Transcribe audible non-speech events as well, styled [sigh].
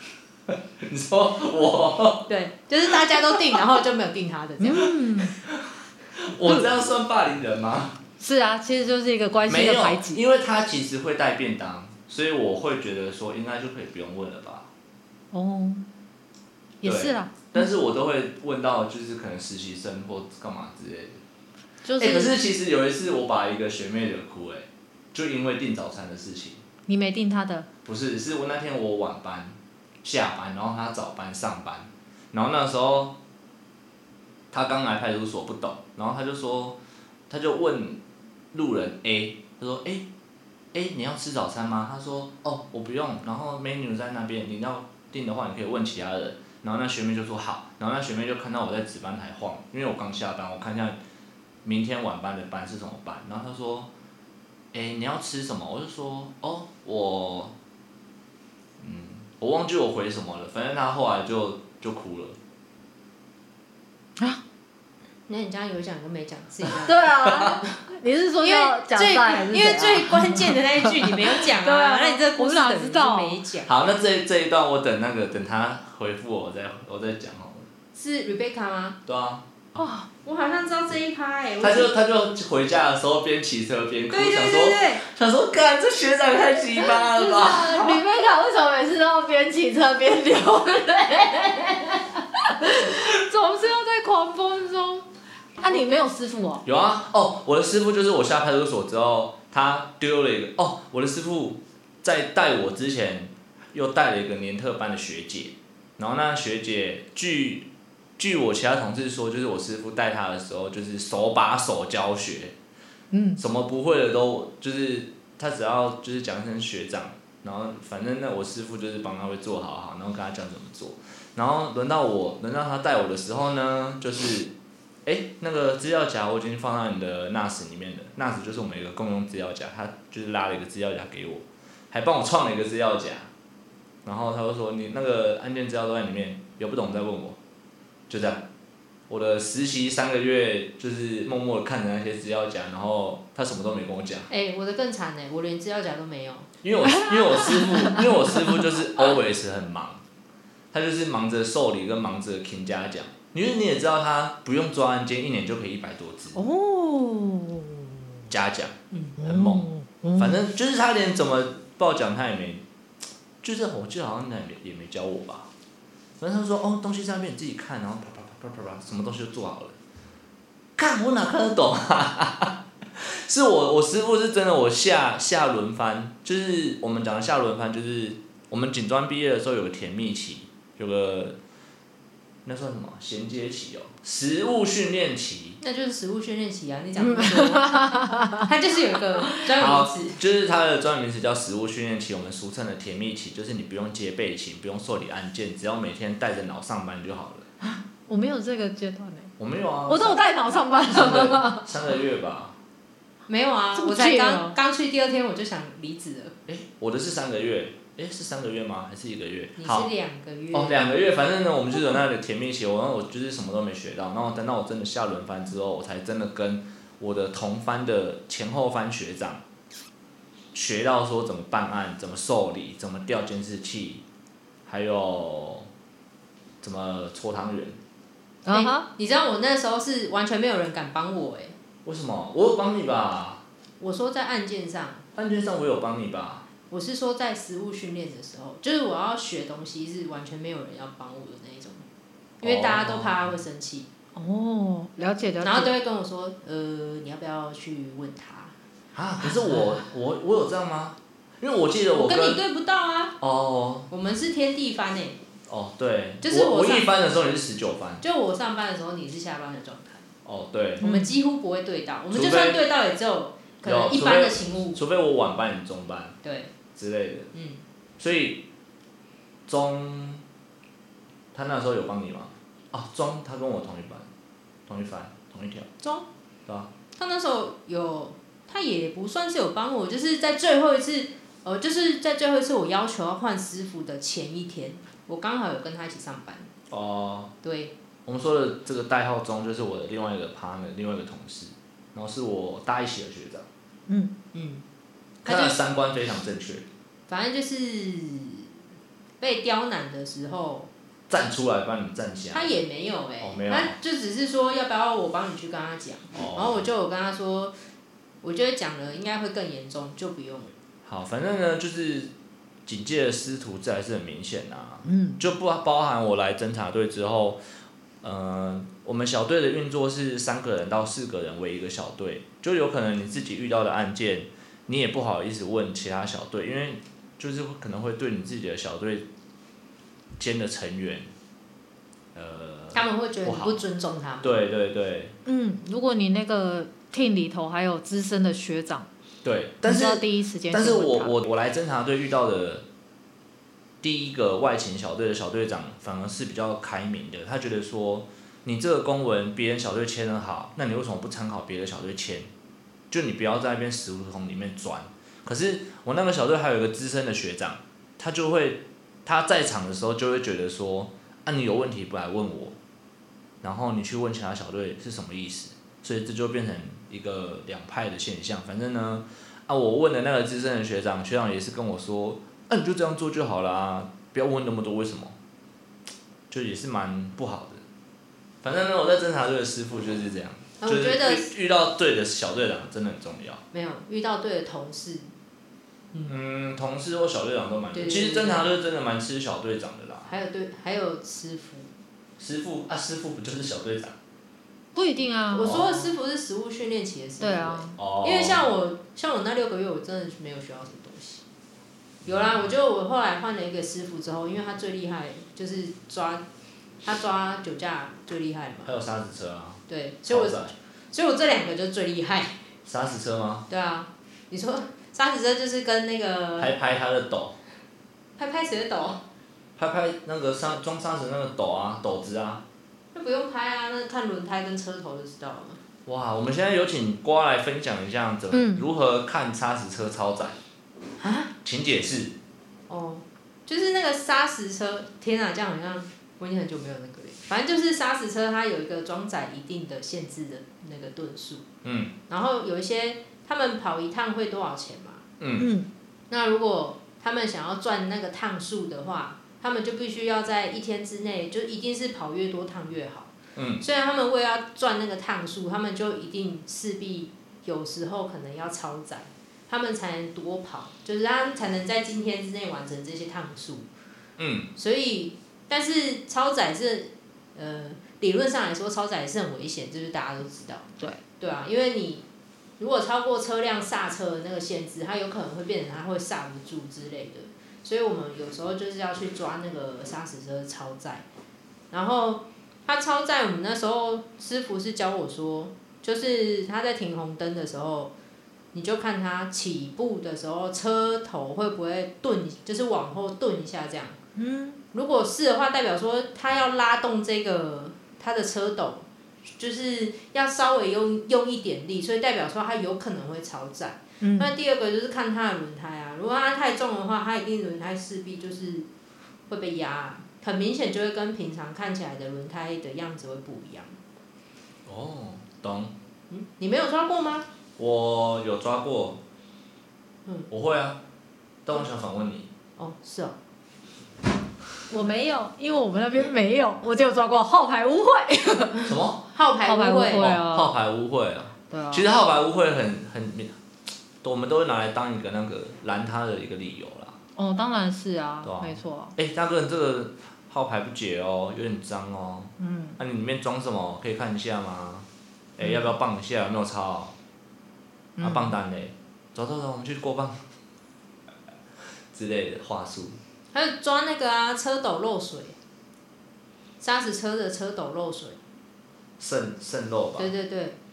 你说我对，就是大家都定，然后就没有定他的嗯这样。嗯我这样算霸凌人吗？是啊，其实就是一个关系没的有排，挤。因为他其实会带便当，所以我会觉得说应该就可以不用问了吧。哦，也是啦，但是我都会问到，就是可能实习生或干嘛之类的。就哎、可是是其实有一次我把一个学妹惹哭、哎，就因为订早餐的事情，你没定他的，不是，是我那天我晚班下班，然后她早班上班，然后那时候她刚来派出所不懂，然后她就说，她就问路人 A，她说，哎、哎，你要吃早餐吗？她说，哦，我不用，然后 menu 在那边，你要订的话你可以问其他人。然后那学妹就说好，然后那学妹就看到我在值班台晃，因为我刚下班，我看一下明天晚班的班是什么班，然后她说，哎，你要吃什么？我就说，哦，我我忘记我回什么了，反正他后来就就哭了。那你这样有讲跟没讲自己 [laughs] 对啊，你是说因为要讲最在还是因怎为样最关键的那一句你没有 [laughs] 讲对啊那你这个故事等于我哪知是道没讲。好，那这这一段我等那个等他回复我我再我再讲好了。是 [laughs] Rebecca 吗？对啊，哇，我好像知道这一趴哎、我他就他就回家的时候边骑车边哭，对对想对说对，啊想说，干这学长也太鸡巴 [laughs] 了吧！李贝卡为什么每次都要边骑车边流泪？ [laughs] 总是要在狂风中。啊，你没有师傅哦？有啊，哦，我的师傅就是我下派出所之后，他丢了一个哦，我的师傅在带我之前又带了一个年特班的学姐，然后那学姐据据我其他同事说，就是我师傅带她的时候，就是手把手教学，嗯，什么不会的都就是他只要就是讲一声学长，然后反正那我师傅就是帮他会做好好，然后跟他讲怎么做。然后轮到我，轮到他带我的时候呢，就是，哎，那个资料夹我已经放到你的 NAS 里面了，NAS 就是我们一个共用资料夹，他就是拉了一个资料夹给我，还帮我创了一个资料夹。然后他就说你那个案件资料都在里面，有不懂再问我，就这样。我的实习三个月就是默默的看着那些资料夹，然后他什么都没跟我讲。哎、我的更惨呢、我连资料夹都没有。因为我因为我师傅，因为我师傅就是 always 很忙，他就是忙着受理跟忙着评价奖，因为你也知道他不用抓案件，一年就可以一百多只哦，嘉奖，很猛。嗯反正就是他连怎么报奖他也没，就是我记得好像他也没也没教我吧。反正他说哦东西在那边你自己看，然后啪啪啪啪啪啪，什么东西都做好了。看我哪看得懂啊？ [laughs] 是我我师傅是真的，我下下轮番就是我们讲的下轮番，就是我们警专毕业的时候有个甜蜜期，有个那算什么衔接期哦，实物训练期。那就是实物训练期啊，你讲那么 [laughs] 多，它就是有一个专有名好词。，就是它的专有名词叫实物训练期，我们俗称的甜蜜期，就是你不用接备勤，不用受理案件，只要每天带着脑上班就好了。我没有这个阶段呢，我没有哦啊，我都有带脑上班三个三个月吧，没有啊这，么我才贱刚哦刚去第二天我就想离职了。诶，我的是三个月，诶，是三个月吗？还是一个月你？是好。两个月，欸哦，两个月，反正呢，我们就是有那个甜蜜期，我我就是什么都没学到，然后等到我真的下轮番之后，我才真的跟我的同番的前后番学长学到说怎么办案、怎么受理、怎么调监视器，还有怎么搓汤圆。 [laughs] 啊哎哈，你知道我那时候是完全没有人敢帮我哎、为什么？我有帮你吧？我说在案件上，案件上我有帮你吧？我是说在实物训练的时候，就是我要学东西是完全没有人要帮我的那一种，因为大家都怕他会生气，哦，了解了哎然后解，都会跟我说，呃，你要不要去问他？啊，可是 [laughs] 我我我有这样吗？因为我记得我我跟跟你对不到啊，哦我们是天地翻诶、哦对，就是我我上一班的时候你是十九班，就我上班的时候你是下班的状态，哦对，嗯我们几乎不会对到，我们除就算非对到也只有可有能一除般非的勤务，除非我晚班、你中班对，之类的，嗯，所以中他那时候有帮你吗？哦，中他跟我同一班，同一班，同一条，中对啊吧？他那时候有，他也不算是有帮我，就是在最后一次，呃，就是在最后一次我要求要换师傅的前一天，我刚好有跟他一起上班。哦，对，我们说的这个代号中就是我的另外一个 partner，另外一个同事，然后是我大一起的学长，嗯，嗯，他他的就三观非常正确，反正就是被刁难的时候，站出来帮你站起来。他也没有哎、哦没有他就只是说要不要我帮你去跟他讲，哦然后我就有跟他说，我觉得讲了应该会更严重，就不用了。好，反正呢就是警戒的师徒制还是很明显啊，嗯，就不包含我来侦查队之后，嗯、我们小队的运作是三个人到四个人为一个小队，就有可能你自己遇到的案件，你也不好意思问其他小队，因为就是可能会对你自己的小队间的成员，呃，他们会觉得不你好不尊重他们。对对对嗯，如果你那个 team 里头还有资深的学长，对，但你是就要第一时间但是先问我他我我来侦察队遇到的第一个外勤小队的小队长，反而是比较开明的，他觉得说，你这个公文别人小队签的好，那你为什么不参考别的小队签？就你不要在那边死胡同里面钻。可是我那个小队还有一个资深的学长，他就会他在场的时候就会觉得说，啊你有问题不来问我，然后你去问其他小队是什么意思，所以这就变成一个两派的现象。反正呢，啊，我问的那个资深的学长，学长也是跟我说，那、你就这样做就好啦，不要问那么多为什么，就也是蛮不好的。反正呢，我在侦察队的师傅就是这样，啊就我是觉得遇遇到对的小队长真的很重要。没有遇到对的同事，嗯，同事或小队长都蛮对，对其实对侦察队真的蛮吃小队长的啦。还有对，还有师傅。师傅啊，师傅不就是小队长？不一定啊我，说的师傅是实物训练期的师傅、欸对啊，哦，因为像我像我那六个月，我真的没有学到什么东西。有啦，我就我后来换了一个师傅之后，因为他最厉害，就是抓他抓酒驾最厉害嘛，还有砂石车啊，对，所以我超载所以我这两个就最厉害，砂石车吗？对啊，你说沙子车就是跟那个还拍他的斗，拍拍谁的抖？拍拍那个沙装沙子那个斗啊斗子啊。那不用拍啊，那看轮胎跟车头就知道了嘛。哇，我们现在有请瓜来分享一下怎么、嗯如何看砂石车超载，啊？请解释。哦，就是那个砂石车，天啊，这样好像我已经很久没有那个了。反正就是砂石车，它有一个装载一定的限制的那个吨数，嗯然后有一些他们跑一趟会多少钱嘛？嗯嗯，那如果他们想要赚那个趟数的话，他们就必须要在一天之内，就一定是跑越多趟越好。嗯虽然他们为了要赚那个趟数，他们就一定势必有时候可能要超载，他们才能多跑，就是他们才能在今天之内完成这些趟数。嗯，所以，但是超载是，呃，理论上来说，超载是很危险，这、就是大家都知道。对。对啊，因为你如果超过车辆刹车的那个限制，它有可能会变成它会刹不住之类的。所以我们有时候就是要去抓那个砂石车超载，然后他超载，我们那时候师傅是教我说，就是他在停红灯的时候，你就看他起步的时候车头会不会顿，就是往后顿一下这样。嗯。如果是的话，代表说他要拉动这个他的车斗，就是要稍微用用一点力，所以代表说他有可能会超载。嗯那第二个就是看它的轮胎啊，如果它太重的话，它一定轮胎势必就是会被压啊，很明显就会跟平常看起来的轮胎的样子会不一样。哦，懂。嗯，你没有抓过吗？我有抓过。嗯。我会啊，但我想反问 [laughs] 你，哦，是哦，我没有，因为我们那边没有，我只有抓过号牌污秽。什么？号牌号牌不不会哦会。啊哦号牌污秽啊。对啊其实号牌污秽很很，我们都会拿来当一个那个拦他的一个理由啦。哦，当然是啊，对啊没错啊，哎、大哥，你这个号牌不解哦，有点脏哦。嗯，那、你里面装什么？可以看一下吗？哎、嗯要不要棒一下？有没有抄？啊，嗯棒单嘞，走走走，我们去过磅之类的话术。还有抓那个啊，车斗漏水，砂石车的车斗漏水。渗渗漏吧对，对对，